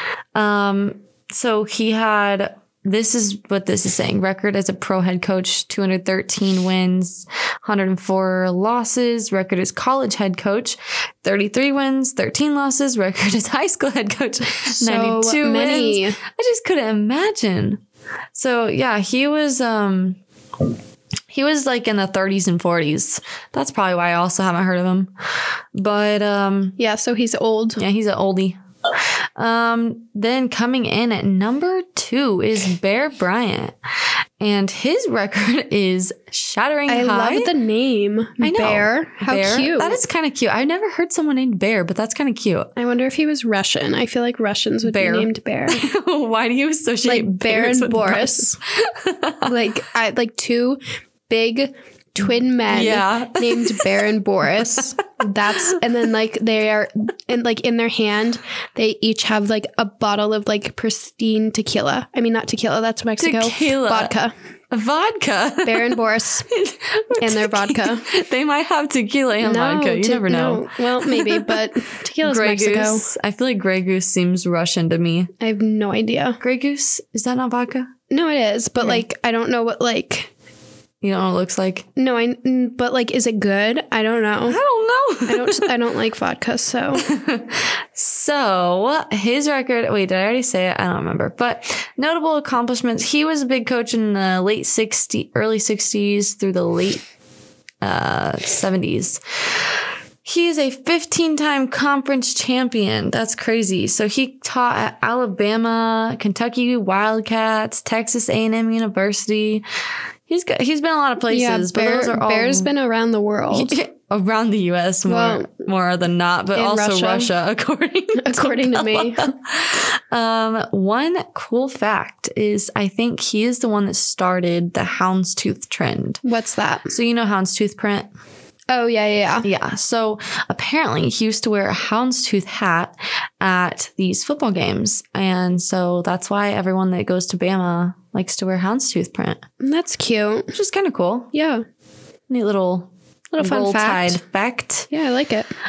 Um, so he had this is what this is saying record as a pro head coach 213 wins 104 losses record as college head coach 33 wins 13 losses record as high school head coach So uh, 92 wins many. I just couldn't imagine. So yeah, he was um he was like in the 30s and 40s. That's probably why I also haven't heard of him. But um Yeah, so he's old. yeah, he's an oldie. Um then coming in at number 2 is Bear Bryant. And his record is shattering I high. love the name. I know. Bear. How Bear. cute. That is kind of cute. I've never heard someone named Bear, but that's kind of cute. I wonder if he was Russian. I feel like Russians would Bear. be named Bear. Why do you associate like Bear bears and with Boris. like I like two big twin men Yeah. named Bear and Boris. That's and then like they are and like in their hand they each have like a bottle of like pristine tequila. I mean not tequila, that's Mexico. Tequila. Vodka. Vodka. Bear and Boris and their vodka. they might have tequila and vodka. You te- never know. no. Well, maybe, but tequila's Grey Mexico. Goose. I feel like Grey Goose seems Russian to me. I have no idea. Grey Goose? Is that not vodka? No, it is, but Okay. like I don't know what like You know what it looks like? no, I mm, but like is it good? I don't know. I don't know. I don't I don't like vodka, so So his record, wait, did I already say it? I don't remember. But notable accomplishments. He was a big coach in the late 60s, early 60s through the late uh, 70s. He is a 15 time conference champion. That's crazy. So he taught at Alabama, Kentucky Wildcats, Texas A&M University. He's got, he's been a lot of places, yeah, but Bear, those are all Bear's been around the world, around the U.S. more Well, more than not, but in also Russia, Russia. according according to me. um, one cool fact is I think he is the one that started the houndstooth trend. What's that? So you know houndstooth print? Oh yeah, yeah, Yeah. So apparently he used to wear a houndstooth hat at these football games. And so that's why everyone that goes to Bama likes to wear houndstooth print, yeah. That's cute. which is kind of cool. Yeah, Neat little little fun fact. roll-tide fact. Yeah, I like it.